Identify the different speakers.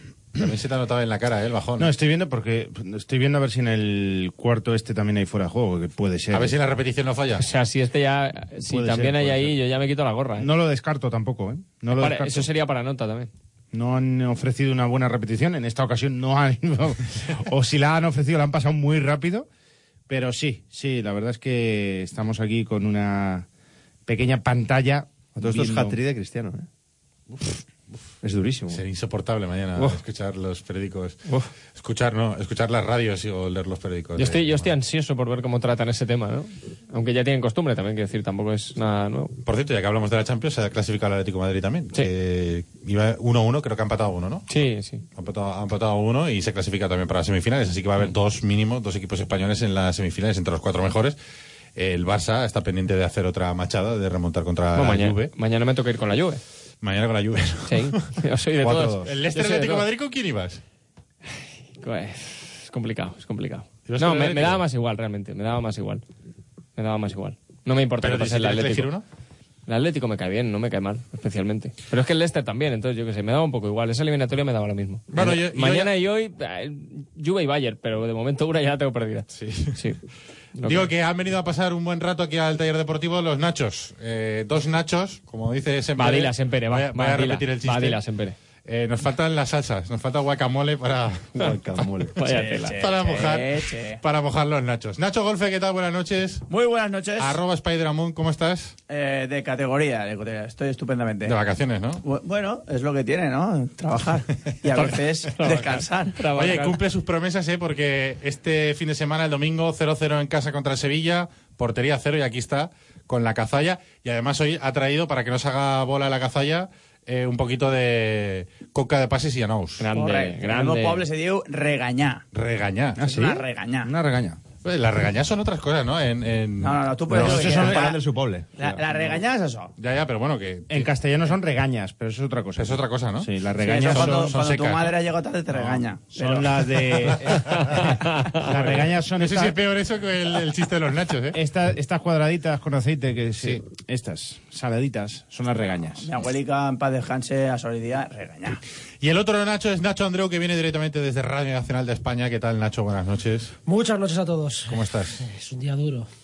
Speaker 1: También se te ha notado en la cara, ¿eh? el bajón.
Speaker 2: No, estoy viendo porque estoy viendo a ver si en el cuarto este también hay fuera de juego, que puede ser.
Speaker 1: a ver si la repetición no falla.
Speaker 3: O sea, si este ya... Si
Speaker 2: Puede
Speaker 3: también
Speaker 2: ser,
Speaker 3: hay
Speaker 2: puede
Speaker 3: ahí, yo ya me quito la gorra. ¿eh?
Speaker 2: No lo descarto tampoco, ¿eh? No lo
Speaker 3: Para-
Speaker 2: descarto.
Speaker 3: eso sería para nota también.
Speaker 2: No han ofrecido una buena repetición, en esta ocasión no han o si la han ofrecido la han pasado muy rápido, pero sí, sí, la verdad es que estamos aquí con una pequeña pantalla
Speaker 4: A todos estos
Speaker 2: viendo-
Speaker 4: hat de Cristiano, ¿eh? es durísimo.
Speaker 1: Será insoportable mañana
Speaker 4: Uf.
Speaker 1: escuchar los periódicos.
Speaker 4: Uf.
Speaker 1: Escuchar, no, escuchar las radios y, o leer los periódicos.
Speaker 3: Yo estoy,
Speaker 1: Eh,
Speaker 3: yo estoy ansioso por ver cómo tratan ese tema, ¿no? Aunque ya tienen costumbre también, quiero decir, tampoco es nada nuevo.
Speaker 1: Por cierto, ya que hablamos de la Champions, se ha clasificado el Atlético de Madrid también.
Speaker 3: Sí.
Speaker 1: que iba 1-1, creo que ha empatado uno, ¿no?
Speaker 3: Sí, sí.
Speaker 1: Ha empatado, ha empatado uno y se clasifica también para las semifinales. Así que va a haber dos mínimos, dos equipos españoles en las semifinales, entre los cuatro mejores. El Barça está pendiente de hacer otra machada, de remontar contra
Speaker 3: Bueno,
Speaker 1: la
Speaker 3: mañana,
Speaker 1: Juve.
Speaker 3: mañana me toca ir con la Juve.
Speaker 1: Mañana con la Juve. ¿no?
Speaker 3: Sí, yo soy de
Speaker 1: 4-2.
Speaker 3: todos.
Speaker 1: ¿El Leicester
Speaker 3: Yo soy de
Speaker 1: Atlético de
Speaker 3: todos.
Speaker 1: Madrid con quién ibas?
Speaker 3: Pues, Es complicado, es complicado.
Speaker 1: ¿Ibas
Speaker 3: No,
Speaker 1: con el
Speaker 3: me, me
Speaker 1: Atlético?
Speaker 3: daba más igual realmente, me daba más igual. Me daba más igual. No me importa
Speaker 1: Pero
Speaker 3: que
Speaker 1: si
Speaker 3: pase el
Speaker 1: tienes que
Speaker 3: Atlético.
Speaker 1: elegir uno.
Speaker 3: El Atlético me cae bien, no me cae mal, especialmente. Pero es que el Leicester también, entonces yo qué sé, me daba un poco igual. Esa eliminatoria me daba lo mismo.
Speaker 1: Bueno,
Speaker 3: Maña-
Speaker 1: yo- yo
Speaker 3: mañana
Speaker 1: ya-
Speaker 3: y hoy, eh, Juve y Bayern, pero de momento una ya la tengo perdida.
Speaker 1: Sí.
Speaker 3: Sí. Lo
Speaker 1: Digo que han venido a pasar un buen rato aquí al taller deportivo los nachos. Eh, dos nachos, como dice Sempere.
Speaker 3: Va, dila, Sempere, va.
Speaker 1: Voy a- voy
Speaker 3: Va,
Speaker 1: a
Speaker 3: dila.
Speaker 1: repetir el
Speaker 3: Va,
Speaker 1: chiste.
Speaker 3: dila, Sempere.
Speaker 1: Eh, nos faltan las salsas, nos falta guacamole para,
Speaker 4: Guacamole.
Speaker 3: Vaya tela.
Speaker 1: para, mojar,
Speaker 5: che.
Speaker 1: para mojar los nachos. Nacho Golfe, ¿qué tal? Buenas noches.
Speaker 5: Muy buenas noches.
Speaker 1: Arroba Spideramon, ¿cómo estás?
Speaker 5: Eh, de categoría, de categoría. Estoy estupendamente.
Speaker 1: De vacaciones, ¿no?
Speaker 5: Bu- Bueno, es lo que tiene, ¿no? Trabajar. Y a veces descansar.
Speaker 1: Oye, cumple sus promesas, ¿eh? Porque este fin de semana, el domingo, 0-0 en casa contra el Sevilla, portería cero y aquí está con la cazalla. Y además hoy ha traído, para que no se haga bola la cazalla, eh, un poquito de coca de pases y anous.
Speaker 3: Grande,
Speaker 5: Correcto.
Speaker 3: grande.
Speaker 5: El poble se diu regañar.
Speaker 1: Regañá.
Speaker 2: ¿Ah, sí?
Speaker 5: Una regañá.
Speaker 2: Una regaña.
Speaker 1: Pues las regañas son otras cosas, ¿no? En, en-
Speaker 5: No, no, no, tú puedes...
Speaker 4: Pero
Speaker 5: dir el
Speaker 4: eso
Speaker 5: que
Speaker 4: es el
Speaker 5: quieras.
Speaker 4: del su poble.
Speaker 5: La, la regañá es eso.
Speaker 1: Ya, ya, pero bueno, que
Speaker 2: En castellano son regañas, pero eso es otra cosa.
Speaker 1: es otra cosa, ¿no?
Speaker 2: Sí, las
Speaker 5: Sí,
Speaker 2: regañas
Speaker 5: eso
Speaker 2: son,
Speaker 5: cuando,
Speaker 1: son
Speaker 5: cuando tu
Speaker 1: secas.
Speaker 5: madre ha llegado tarde te regaña.
Speaker 2: son
Speaker 5: Pero-
Speaker 2: las de... las regañas son
Speaker 1: No sé si es
Speaker 2: estas,
Speaker 1: peor eso que el, el chiste de los nachos, ¿eh?
Speaker 2: estas, estas cuadraditas con aceite que sí,
Speaker 1: Sí.
Speaker 2: estas saladitas son las regañas.
Speaker 5: Mi abuelica, en paz descanse, a solidaridad, regañá.
Speaker 1: Y el otro Nacho es Nacho Andreu, que viene directamente desde Radio Nacional de España. ¿Qué tal, Nacho? Buenas noches.
Speaker 6: Muchas noches a todos.
Speaker 1: ¿Cómo estás?
Speaker 6: Es un día duro.